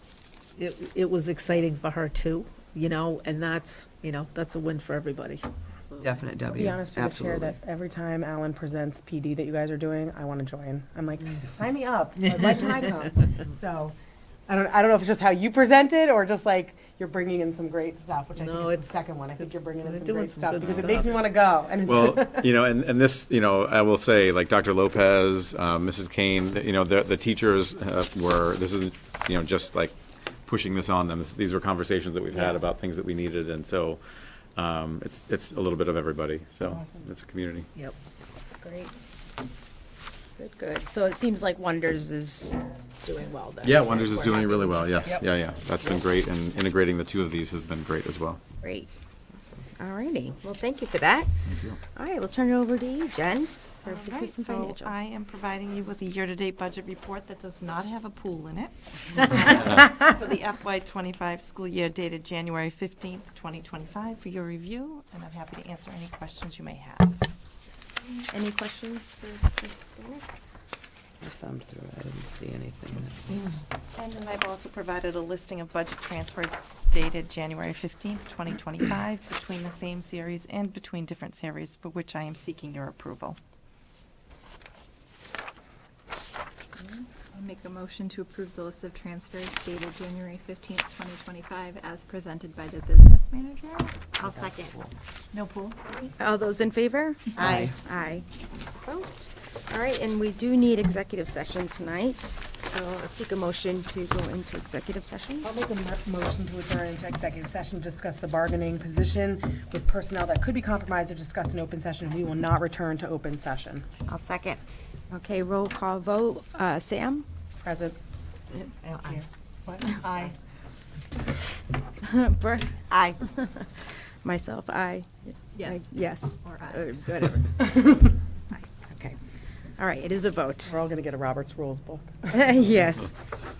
it, it was exciting for her too, you know, and that's, you know, that's a win for everybody. Definite W, Be honest with the chair absolutely. that every time Alan presents PD that you guys are doing, I want to join. I'm like, Mm. sign me up. I'd like to come. So, I don't, I don't know if it's just how you present it or just like you're bringing in some great stuff, which I No, think is it's- the second one. I think it's- you're bringing they're in some doing great some stuff good because it stuff. makes me want to go. And it's, Well, you know, and, and this, you know, I will say, like Dr. Lopez, um, Mrs. Kane, th- you know, the, the teachers uh, were, this isn't, you know, just like pushing this on them. This- These were conversations that we've had about things that we needed, and so um, it's, it's a little bit of everybody, so it's a community. Yep. Great. Good, good. So it seems like Wonders is doing well then. Yeah, Wonders is doing really well, yes, yeah, yeah. That's been great, and integrating the two of these has been great as well. Great. All righty. Well, thank you for that. All right, we'll turn it over to you, Jen, for All right, business and so financial. I am providing you with a year-to-date budget report that does not have a pool in it for the FY twenty-five school year dated January fifteenth, twenty twenty-five for your review, and I'm happy to answer any questions you may have. Any questions for Mrs. Skinner? I thumbed through it, I didn't see anything. And then I've also provided a listing of budget transfers dated January fifteenth, twenty twenty-five between the same series and between different series for which I am seeking your approval. I make a motion to approve the list of transfers dated January fifteenth, twenty twenty-five, as presented by the business manager. I'll second. No pool? All those in favor? Aye. Aye. Vote. All right, and we do need executive session tonight, so I'll seek a motion to go into executive session. I'll make a mo- motion to adjourn into executive session, discuss the bargaining position with personnel that could be compromised if discussed in open session. We will not return to open session. I'll second. Okay, roll call vote. Uh, Sam? Present. What? Aye. Brooke? Aye. Myself, aye. I- Yes. Yes. Or aye. Uh, Whatever. Aye, Okay. All right, it is a vote. We're all going to get a Roberts Rules book. Yes.